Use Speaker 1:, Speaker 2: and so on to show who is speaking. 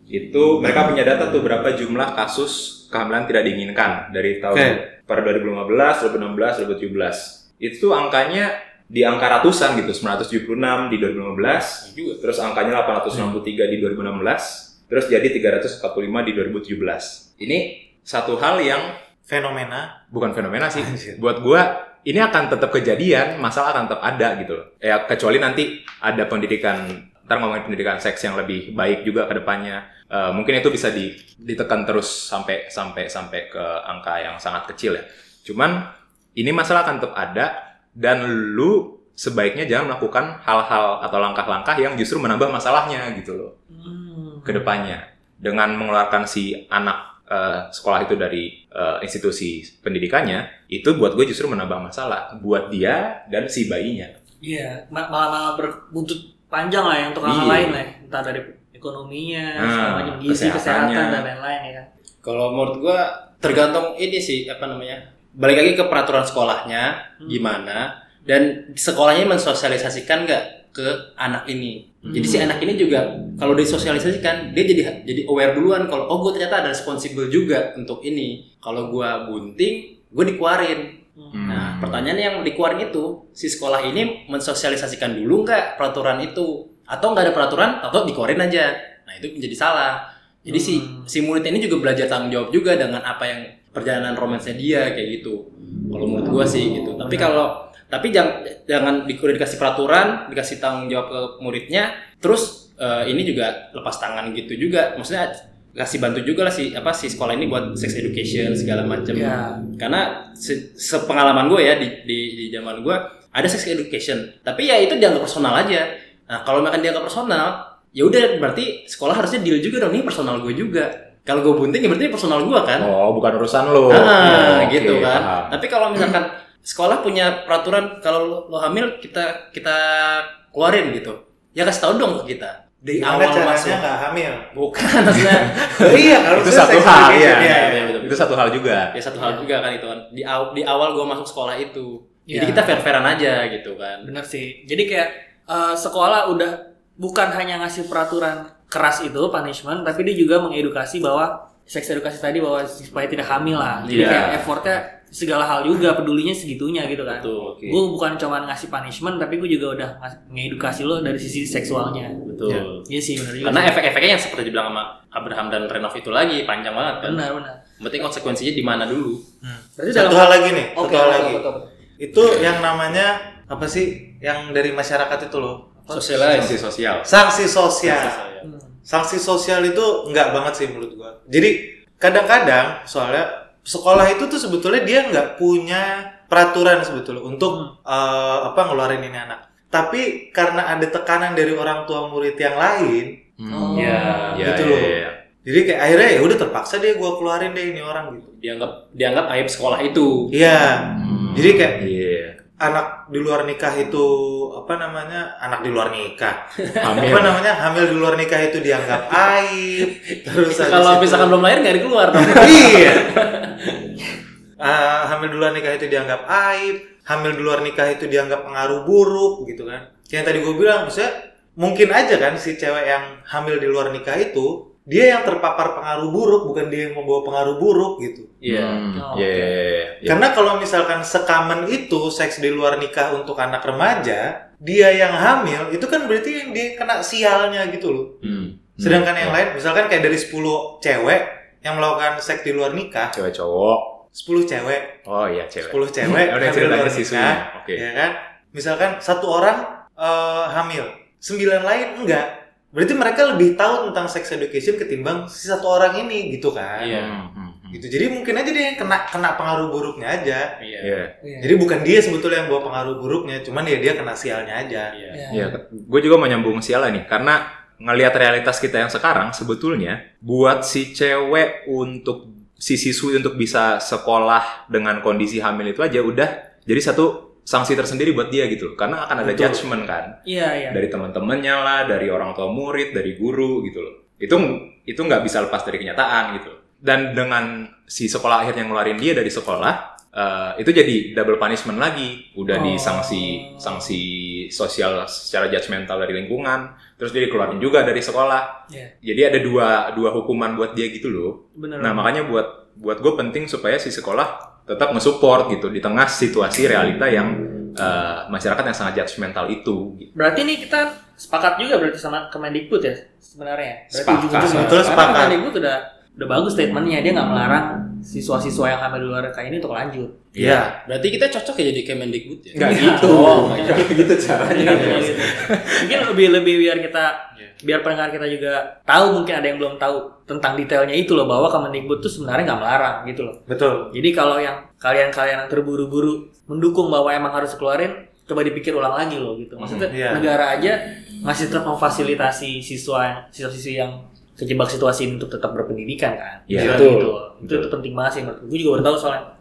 Speaker 1: itu mereka punya data tuh berapa jumlah kasus kehamilan tidak diinginkan dari tahun
Speaker 2: Oke.
Speaker 1: pada 2015, 2016, 2017. Itu angkanya di angka ratusan gitu, 976 di 2015, terus angkanya 863 di 2016, terus jadi 345 di 2017. Ini satu hal yang
Speaker 2: Fenomena.
Speaker 1: bukan fenomena sih. Buat gua ini akan tetap kejadian, masalah akan tetap ada gitu loh. Ya kecuali nanti ada pendidikan, ntar ngomongin pendidikan seks yang lebih baik juga ke depannya. Eh, mungkin itu bisa di- ditekan terus sampai sampai sampai ke angka yang sangat kecil ya. Cuman ini masalah akan tetap ada dan lu sebaiknya jangan melakukan hal-hal atau langkah-langkah yang justru menambah masalahnya gitu loh
Speaker 3: Hmm.
Speaker 1: ke depannya dengan mengeluarkan si anak eh, sekolah itu dari eh, institusi pendidikannya itu buat gue justru menambah masalah buat dia dan si bayinya
Speaker 3: Iya, ma- malah malah berbuntut panjang lah ya untuk hal
Speaker 1: Iya.
Speaker 3: lain lah, ya. entah dari ekonominya,
Speaker 1: Nah,
Speaker 3: segala macam gizi,
Speaker 1: kesehatannya.
Speaker 3: kesehatan dan lain-lain ya kan.
Speaker 4: Kalau menurut gua tergantung ini sih apa namanya. Balik lagi ke peraturan sekolahnya
Speaker 3: Hmm.
Speaker 4: gimana dan sekolahnya mensosialisasikan nggak ke anak ini.
Speaker 3: Hmm.
Speaker 4: Jadi si anak ini juga kalau disosialisasikan dia jadi jadi aware duluan kalau oh gue ternyata ada responsible juga untuk ini. Kalau gua bunting, gue dikeluarin.
Speaker 3: Hmm.
Speaker 4: Nah, pertanyaannya yang dikeluarin itu si sekolah ini mensosialisasikan dulu nggak peraturan itu atau nggak ada peraturan atau dikeluarin aja. Nah, itu menjadi salah. Jadi si
Speaker 3: Hmm.
Speaker 4: si murid ini juga belajar tanggung jawab juga dengan apa yang perjalanan romansnya dia kayak gitu. Kalau menurut gua sih gitu. Tapi kalau tapi jangan jangan di- udah dikasih peraturan, dikasih tanggung jawab ke muridnya, terus eh, ini juga lepas tangan gitu juga. Maksudnya kasih bantu juga lah si apa si sekolah ini buat sex education segala macam
Speaker 3: Iya.
Speaker 4: karena se- sepengalaman gue ya di, di, di zaman gue ada sex education tapi ya itu dianggap personal aja nah kalau makan dianggap personal ya udah berarti sekolah harusnya deal juga dong ini personal gue juga kalau gue bunting ya berarti personal gue kan
Speaker 1: oh bukan urusan lo
Speaker 4: Ah,
Speaker 1: Oke,
Speaker 4: gitu kan.
Speaker 1: paham.
Speaker 4: Tapi kalau misalkan sekolah punya peraturan kalau lo, lo hamil kita kita keluarin gitu. Ya kasih tahu dong ke kita. Dari
Speaker 2: Gimana
Speaker 4: awal
Speaker 2: caranya
Speaker 4: masuk.
Speaker 2: nggak hamil?
Speaker 4: Bukan maksudnya
Speaker 2: iya, kalau
Speaker 1: itu
Speaker 2: saya
Speaker 1: satu
Speaker 2: sex
Speaker 1: hal ya.
Speaker 2: education, iya, iya.
Speaker 4: betul.
Speaker 1: itu satu hal juga
Speaker 4: ya satu hal juga kan itu kan. Di, aw- di awal gue masuk sekolah itu. Jadi
Speaker 2: Iya.
Speaker 3: Ya.
Speaker 4: kita fair-fairan aja gitu kan.
Speaker 3: Bener sih. Jadi kayak eh, sekolah udah bukan hanya ngasih peraturan keras itu punishment, tapi dia juga mengedukasi bahwa seks edukasi tadi bahwa supaya tidak hamil lah. Jadi
Speaker 1: Iya.
Speaker 3: kayak effortnya segala hal juga, pedulinya segitunya gitu kan.
Speaker 4: Betul.
Speaker 3: Gue bukan cuma ngasih punishment, tapi gue juga udah ngas- ngedukasi lo dari sisi seksualnya.
Speaker 4: Betul.
Speaker 3: Ya. Iya sih benar juga.
Speaker 4: Karena
Speaker 3: sih.
Speaker 4: efek-efeknya yang seperti dibilang sama Abraham dan Renov itu lagi panjang banget kan.
Speaker 3: benar benar.
Speaker 4: Penting konsekuensinya di mana dulu.
Speaker 3: Berarti
Speaker 2: Satu
Speaker 3: dalam
Speaker 2: hal lagi nih,
Speaker 3: Oke,
Speaker 2: satu hal
Speaker 3: betul,
Speaker 2: lagi.
Speaker 3: betul, betul.
Speaker 2: Itu yang namanya apa sih? Yang dari masyarakat itu loh. Apa?
Speaker 4: Sosialize.
Speaker 1: sanksi sosial
Speaker 2: Sanksi sosial.
Speaker 3: Hmm.
Speaker 2: Sanksi sosial itu nggak banget sih menurut gua. Jadi kadang-kadang soalnya sekolah itu tuh sebetulnya dia nggak punya peraturan sebetulnya
Speaker 4: Hmm.
Speaker 2: untuk eh, apa ngeluarin ini anak. Tapi karena ada tekanan dari orang tua murid yang lain,
Speaker 3: Oh.
Speaker 4: Iya.
Speaker 1: Ya,
Speaker 2: Gitu
Speaker 1: ya,
Speaker 2: loh.
Speaker 1: ya, ya.
Speaker 2: jadi kayak akhirnya ya udah terpaksa deh gua keluarin deh ini orang gitu.
Speaker 4: Dianggap dianggap aib sekolah itu.
Speaker 2: Iya,
Speaker 1: Hmm.
Speaker 2: Jadi kayak
Speaker 1: Iya.
Speaker 2: anak di luar nikah itu apa namanya anak di luar nikah
Speaker 1: Hamil.
Speaker 2: apa namanya hamil di luar nikah itu dianggap aib terus habis
Speaker 4: Kalau
Speaker 2: itu-
Speaker 4: misalkan belum lahir nggak keluar dong.
Speaker 2: iya Ah, hamil di luar nikah itu dianggap aib hamil di luar nikah itu dianggap pengaruh buruk gitu kan yang tadi gue bilang maksudnya mungkin aja kan si cewek yang hamil di luar nikah itu dia yang terpapar pengaruh buruk bukan dia yang membawa pengaruh buruk gitu
Speaker 4: Iya.
Speaker 1: Hmm,
Speaker 3: Oh,
Speaker 1: Iya. iya, iya, iya.
Speaker 2: karena kalau misalkan sekamen itu seks di luar nikah untuk anak remaja dia yang hamil itu kan berarti yang dia kena sialnya gitu loh
Speaker 1: Hmm, hmm.
Speaker 2: sedangkan yang
Speaker 1: Ya,
Speaker 2: lain misalkan kayak dari 10 cewek yang melakukan seks di luar nikah
Speaker 1: cewek cowok.
Speaker 2: 10 cewek
Speaker 1: Oh iya cewek.
Speaker 2: 10 cewek
Speaker 1: Eh, udah
Speaker 2: hamil di
Speaker 1: ceritanya
Speaker 2: luar nikah,
Speaker 1: sisunya. Oke.
Speaker 2: ya kan misalkan satu orang eh, hamil sembilan lain enggak berarti mereka lebih tahu tentang sex education ketimbang si satu orang ini gitu kan
Speaker 4: Iya.
Speaker 1: Hmm, hmm, hmm.
Speaker 2: gitu jadi mungkin aja dia yang kena kena pengaruh buruknya aja
Speaker 4: Iya.
Speaker 1: Iya.
Speaker 2: jadi bukan dia sebetulnya yang bawa pengaruh buruknya cuman ya dia kena sialnya aja
Speaker 4: Iya.
Speaker 1: Iya, gue juga mau nyambung sialan nih karena ngelihat realitas kita yang sekarang sebetulnya buat si cewek untuk si siswi untuk bisa sekolah dengan kondisi hamil itu aja udah jadi satu sanksi tersendiri buat dia gitu loh. karena akan ada
Speaker 2: Betul.
Speaker 1: judgement kan
Speaker 3: Iya, iya.
Speaker 1: dari teman-temannya lah dari orang tua murid dari guru gitu loh itu itu nggak bisa lepas dari kenyataan gitu dan dengan si sekolah akhirnya ngeluarin dia dari sekolah eh, itu jadi double punishment lagi udah di
Speaker 3: Oh.
Speaker 1: sanksi sanksi sosial secara judgmental dari lingkungan terus dia dikeluarin juga dari sekolah
Speaker 3: Iya.
Speaker 1: jadi ada dua dua hukuman buat dia gitu loh
Speaker 3: Bener.
Speaker 1: Nah makanya buat buat gue penting supaya si sekolah tetap nge-support gitu di tengah situasi realita yang eh, masyarakat yang sangat judgmental itu. Gitu.
Speaker 3: Berarti nih kita sepakat juga berarti sama Kemendikbud ya sebenarnya. Berarti
Speaker 1: Sepakat.
Speaker 3: ujung-ujungnya.
Speaker 2: Betul,
Speaker 3: Karena
Speaker 2: sepakat.
Speaker 3: Kemendikbud udah udah bagus statementnya dia nggak melarang siswa-siswa yang hamil di luar nikah ini untuk lanjut.
Speaker 2: Iya.
Speaker 4: Berarti kita cocok ya jadi Kemendikbud ya.
Speaker 1: Nggak
Speaker 3: Iya.
Speaker 1: gitu,
Speaker 3: Oh,
Speaker 1: nggak gitu caranya.
Speaker 3: gitu. mungkin lebih lebih biar kita
Speaker 4: Iya.
Speaker 3: biar pendengar kita juga tahu mungkin ada yang belum tahu tentang detailnya itu loh bahwa Kemendikbud tuh sebenarnya nggak melarang gitu loh.
Speaker 2: betul
Speaker 3: Jadi kalau yang kalian-kalian yang terburu-buru mendukung bahwa emang harus keluarin, coba dipikir ulang lagi loh gitu. Maksudnya
Speaker 1: Hmm,
Speaker 2: Mhm, iya.
Speaker 3: negara aja masih tetap memfasilitasi siswa siswa-siswi yang kejebak situasi ini untuk tetap berpendidikan kan.
Speaker 1: Iya.
Speaker 3: Misalnya
Speaker 4: Betul.
Speaker 3: gitu loh. Itu, itu penting banget sih menurut gue. Gue juga baru tahu soalnya.